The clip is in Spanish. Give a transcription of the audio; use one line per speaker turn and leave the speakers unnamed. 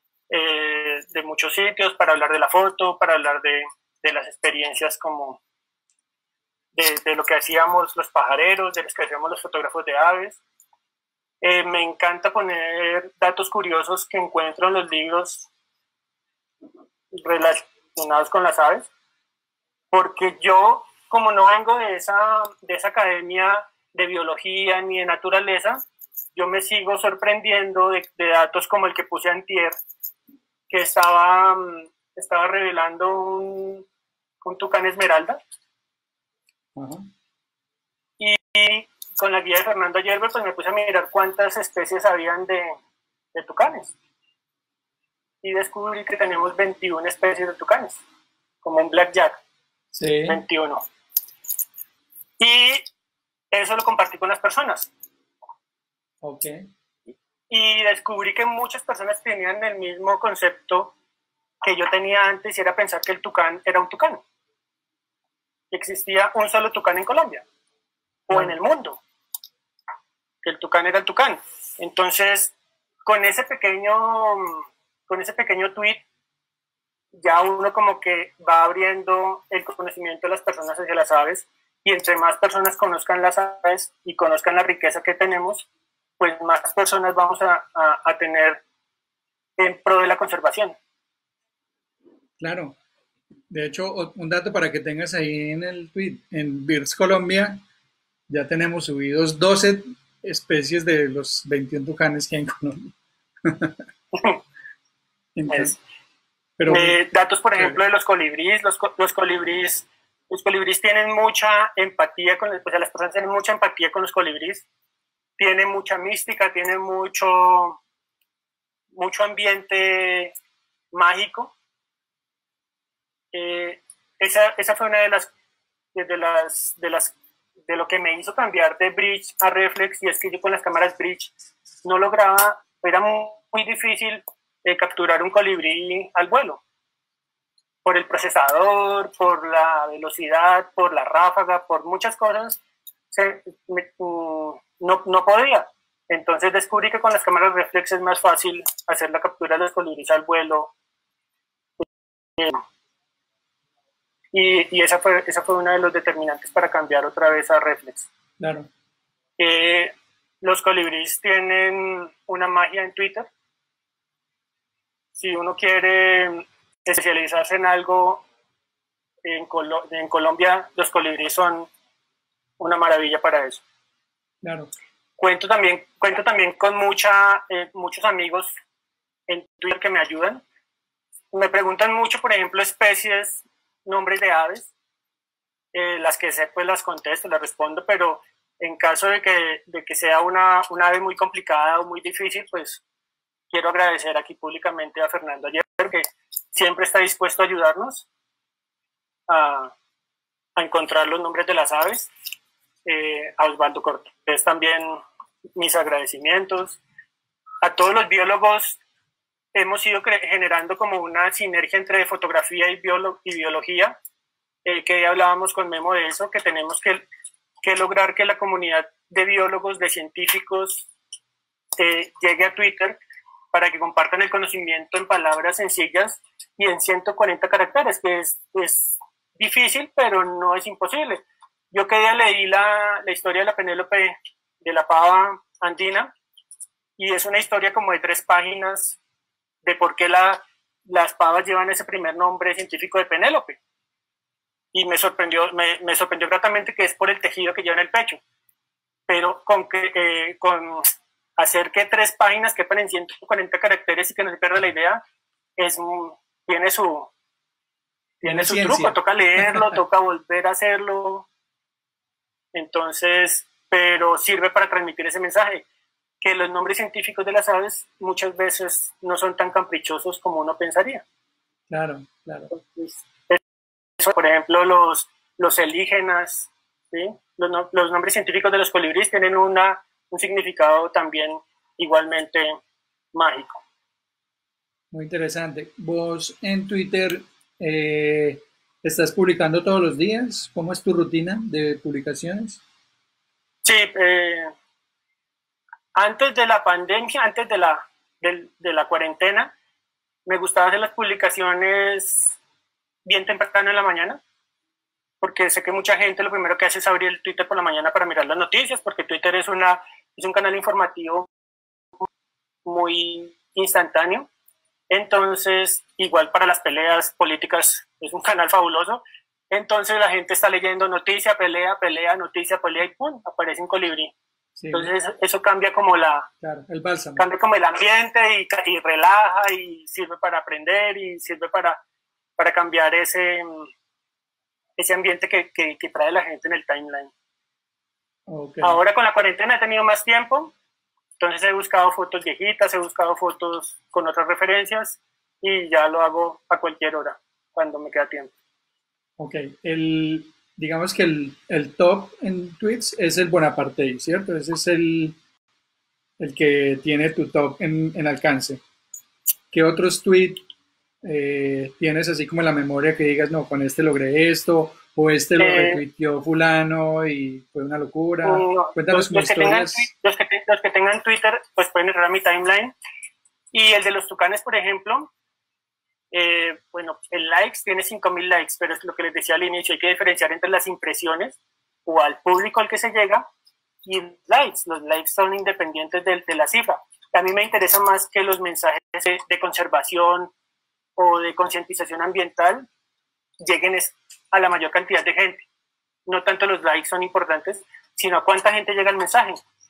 eh, de muchos sitios para hablar de la foto, para hablar de, de las experiencias como de, de, lo que hacíamos los pajareros, de lo que hacíamos los fotógrafos de aves. Eh, me encanta poner datos curiosos que encuentro en los libros relacionados con las aves, porque yo, como no vengo de esa, de esa academia de biología ni de naturaleza, yo me sigo sorprendiendo de, datos como el que puse antier, que estaba, estaba revelando un, un tucán esmeralda. y, con la guía de Fernando Yerber, pues me puse a mirar cuántas especies habían de, tucanes. Y descubrí que tenemos 21 especies de tucanes, como un blackjack. Sí. 21. Y eso lo compartí con las personas.
Ok.
Y descubrí que muchas personas tenían el mismo concepto que yo tenía antes y era pensar que el tucán era un tucán. Existía un solo tucán en Colombia o en el mundo que el tucán era el tucán. Entonces, con ese pequeño, con ese pequeño tweet, ya uno como que va abriendo el conocimiento de las personas hacia las aves y entre más personas conozcan las aves y conozcan la riqueza que tenemos, pues más personas vamos a, a, tener en pro de la conservación.
Claro. De hecho, un dato para que tengas ahí en el tweet, en Birds Colombia ya tenemos subidos 12 especies de los 21 tucanes que hay en Colombia.
pero, eh, datos, por ejemplo, de los colibríes. Los, los colibríes los colibríes tienen mucha empatía con, pues las personas tienen mucha empatía con los colibríes, tienen mucha mística, tienen mucho, mucho ambiente mágico. Eh, esa, esa, fue una de las, de las, de las de lo que me hizo cambiar de bridge a reflex y es que yo con las cámaras bridge no lograba, era muy, difícil eh, capturar un colibrí al vuelo por el procesador, por la velocidad, por la ráfaga, por muchas cosas, mm, no, no, podía. Entonces descubrí que con las cámaras reflex es más fácil hacer la captura de los colibríes al vuelo. Y, esa, fue, esa fue una de los determinantes para cambiar otra vez a Reflex.
Claro.
Eh, los colibríes tienen una magia en Twitter. Si uno quiere especializarse en algo, en, en Colombia los colibríes son una maravilla para eso.
Claro.
Cuento también, cuento también con mucha, eh, muchos amigos en Twitter que me ayudan. Me preguntan mucho, por ejemplo, especies, nombres de aves. Eh, las que sé, pues las contesto, las respondo, pero en caso de que, de que sea una, una ave muy complicada o muy difícil, pues quiero agradecer aquí públicamente a Fernando Ayer, que siempre está dispuesto a ayudarnos a, a encontrar los nombres de las aves. Eh, a Osvaldo Cortés también mis agradecimientos. A todos los biólogos hemos ido generando como una sinergia entre fotografía y, y biología, eh, que hablábamos con Memo de eso, que tenemos que, que, lograr que la comunidad de biólogos, de científicos, eh, llegue a Twitter para que compartan el conocimiento en palabras sencillas y en 140 caracteres, que es, es difícil, pero no es imposible. Yo que día leí la, la historia de la Penélope de la pava andina y es una historia como de tres páginas de por qué la, las pavas llevan ese primer nombre científico de Penélope. Y me sorprendió, me, me, sorprendió gratamente que es por el tejido que lleva en el pecho. Pero con, que, eh, con hacer que tres páginas quepan en 140 caracteres y que no se pierda la idea, es, tiene su, tiene su truco, toca leerlo, toca volver a hacerlo. Entonces, pero sirve para transmitir ese mensaje, que los nombres científicos de las aves muchas veces no son tan caprichosos como uno pensaría.
Claro, claro.
eso, por ejemplo, los, los elígenas, ¿sí? los, los, nombres científicos de los colibríes tienen una, un significado también igualmente mágico.
Muy interesante. Vos en Twitter eh, estás publicando todos los días. ¿Cómo es tu rutina de publicaciones?
Sí, eh, antes de la pandemia, antes de la, de, la cuarentena, me gustaba hacer las publicaciones bien temprano en la mañana, porque sé que mucha gente lo primero que hace es abrir el Twitter por la mañana para mirar las noticias, porque Twitter es, una, es un canal informativo muy instantáneo. Entonces, igual para las peleas políticas, es un canal fabuloso. Entonces la gente está leyendo noticia, pelea, pelea, noticia, pelea y ¡pum! aparece un colibrí. Entonces eso, cambia como la...
el bálsamo.
Cambia como el ambiente y, y, relaja y sirve para aprender y sirve para, para cambiar ese, ese ambiente que, que, trae la gente en el timeline. Ahora con la cuarentena he tenido más tiempo, entonces he buscado fotos viejitas, he buscado fotos con otras referencias y ya lo hago a cualquier hora, cuando me queda tiempo.
Ok, el, digamos que el, el top en tweets es el Bonaparte, ¿cierto? Ese es el, el que tiene tu top en, en alcance. ¿Qué otros tweets eh, tienes así como en la memoria que digas, no, con este logré esto, o este lo eh, retuiteó fulano y fue una locura?
Cuéntanos los, los, que tengan, los, que, los que tengan Twitter, pues pueden entrar a mi timeline. Y el de los tucanes, por ejemplo, eh, bueno, el likes tiene 5.000 likes, pero es lo que les decía al inicio, hay que diferenciar entre las impresiones o al público al que se llega y likes. Los likes son independientes de, de la cifra. A mí me interesa más que los mensajes de, conservación o de concientización ambiental lleguen a la mayor cantidad de gente. No tanto los likes son importantes, sino a cuánta gente llega el mensaje.